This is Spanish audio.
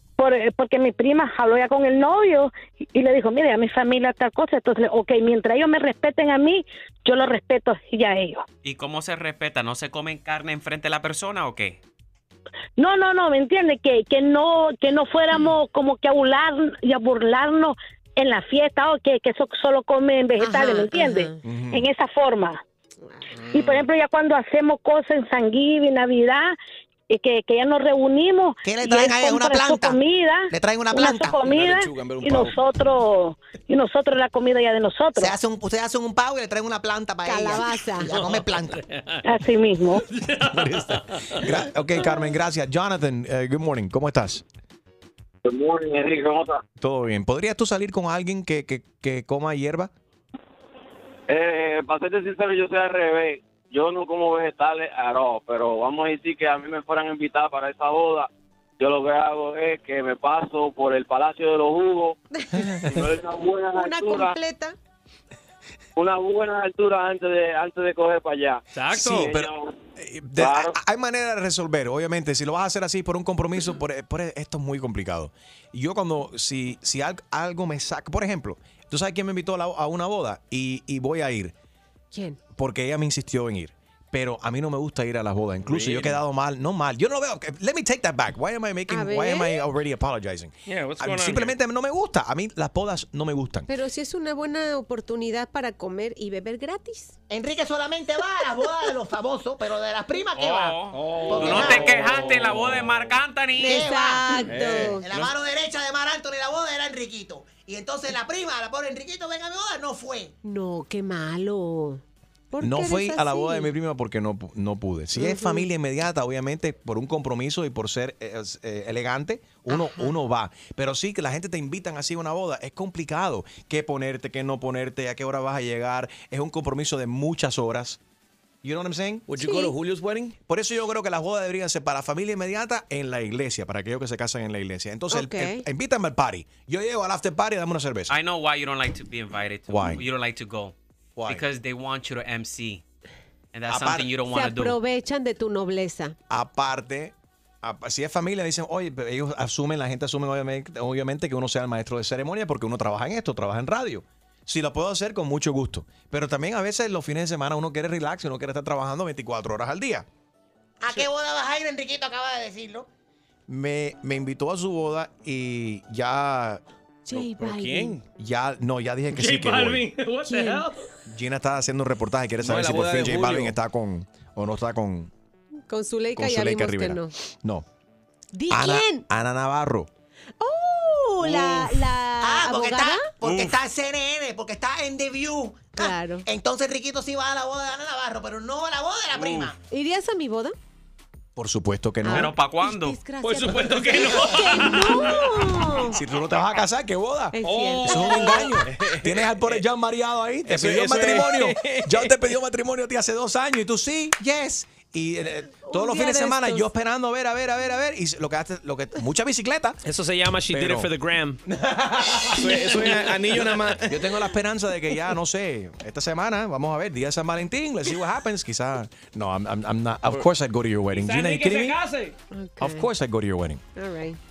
Por- eh, porque mi prima habló ya con el novio y, y le dijo, mire, a mi familia tal cosa. Entonces, le- ok, mientras ellos me respeten a mí, yo los respeto y a ellos. ¿Y cómo se respeta? ¿No se comen carne enfrente de la persona o qué? No, no, no, ¿me entiendes? Que, que, no, que no Mm. fuéramos como que a, burlar, y a burlarnos en la fiesta o que, que eso solo comen vegetales, ¿me entiendes? Ujú. En esa forma. Y por ejemplo, ya cuando hacemos cosas en Sanguí, Navidad, eh, que, que ya nos reunimos. ¿Qué le y traen él a ella? ¿Una compra su planta? comida, ¿Le traen una su planta? comida, Una lechuga en vez de un y pavo. nosotros, y nosotros la comida ya de Se nosotros. hace un, ustedes hacen un pavo y le traen una planta para Calabaza. ella. Ya come planta. Así mismo. Gra- ok, Carmen, gracias. Jonathan, eh, good morning. ¿Cómo estás? Good morning, Enrique, ¿cómo estás? Todo bien. ¿Podrías tú salir con alguien que, que- que coma hierba? Eh, para serte sincero, yo soy al revés. Yo no como vegetales, arroz, pero vamos a decir que a mí me fueran a invitar para esa boda. Yo lo que hago es que me paso por el Palacio de los Jugos. y me doy una buena Una altura, completa. una buena altura antes de antes de coger para allá. Exacto. Sí, pero- De- Hay manera de resolver, obviamente. Si lo vas a hacer así por un compromiso, por, por- esto es muy complicado. Yo cuando, si, si al- algo me saca, por ejemplo, tú sabes quién me invitó a, la- a una boda y, y voy a ir ¿Quién? porque ella me insistió en ir. Pero a mí no me gusta ir a las bodas. Incluso yo he quedado mal, no mal. Yo no lo veo. Let me take that back. Why am I making, A ver. why am I already apologizing? Yeah, what's A- going on Simplemente no me gusta. A mí las bodas no me gustan. Pero si es una buena oportunidad para comer y beber gratis. Enrique solamente va a las bodas de los famosos, pero de las primas Oh. que Ah, va. Tú Porque no va- te quejaste en la voz de Marc Anthony. ¿Qué va? Eh, En la mano derecha de Mar Anthony la boda era Enriquito. Y entonces la prima, la pobre Enriquito, venga a mi boda, no fue. No, qué malo. ¿Por No qué fui eres a la boda de así? mi prima porque no, pu- no pude. Si es Ujú. familia inmediata, obviamente, por un compromiso y por ser eh, es, eh, elegante, uno, uno va. Pero sí que la gente te invitan así a una boda, es complicado. ¿Qué ponerte, qué no ponerte, a qué hora vas a llegar? Es un compromiso de muchas horas. You know what I'm saying? Would you go to Julio's wedding? Por eso yo creo que las bodas deberían ser para familia inmediata en la iglesia, para aquellos que se casan en la iglesia. Entonces, el- Ok. el- invítame al party. Yo llego al after party, dame una cerveza. I know why you don't like to be invited. To, Why? You don't like to go. Why? Because they want you to MC. And that's Aparte- something you don't Se want to do. aprovechan de tu nobleza. Aparte, apa- si es familia, dicen, oye, pero ellos asumen, la gente asume obviamente, obviamente que uno sea el maestro de ceremonia porque uno trabaja en esto, trabaja en radio. Si lo puedo hacer, con mucho gusto. Pero también a veces los fines de semana uno quiere relax y uno quiere estar trabajando 24 horas al día. ¿A qué boda vas a ir, Enriquito? Acaba de decirlo. Me, me invitó a su boda y ya... ¿Pero Balvin. quién? Ya, no, ya dije que J sí que voy. Balvin, what the ¿Quién? hell? Gina está haciendo un reportaje, quiere No, saber la si por boda fin de J Balvin Julio. está con o no está con, Con Zuleika con ya Zuleika vimos Rivera. que no. No. ¿Di Ana, quién? Ana Navarro. ¡Oh! La, la Ah, porque abogada. está, porque Uf. está en CNN, porque está en The View. Ah, Claro. entonces Enriquito sí va a la boda de Ana Navarro, pero no a la boda de la prima. ¿Irías a mi boda? Por supuesto que no. Pero ¿para cuándo? Por supuesto que no. Si tú no te vas a casar, ¿qué boda? Es Oh, cierto. eso es un engaño. Tienes al pobre John mareado ahí. Te Eso- pidió eso es- matrimonio. John te pidió matrimonio a ti hace dos años y tú sí, yes. Y eh, todos Un los día fines de de semana estos. yo esperando a ver, a ver, a ver, a ver. Y lo que hace, lo que, mucha bicicleta. Eso se llama She Did It Pero- for the Gram. Eso es- eso es anillo nada más. Yo tengo la esperanza de que ya, no sé, esta semana, vamos a ver, día de San Valentín, let's see what happens. Quizás, no, I'm, I'm- I'm not, of course I'd go to your wedding. Gina, you Enrique kidding se me? case. Of course I'd go to your wedding. All right.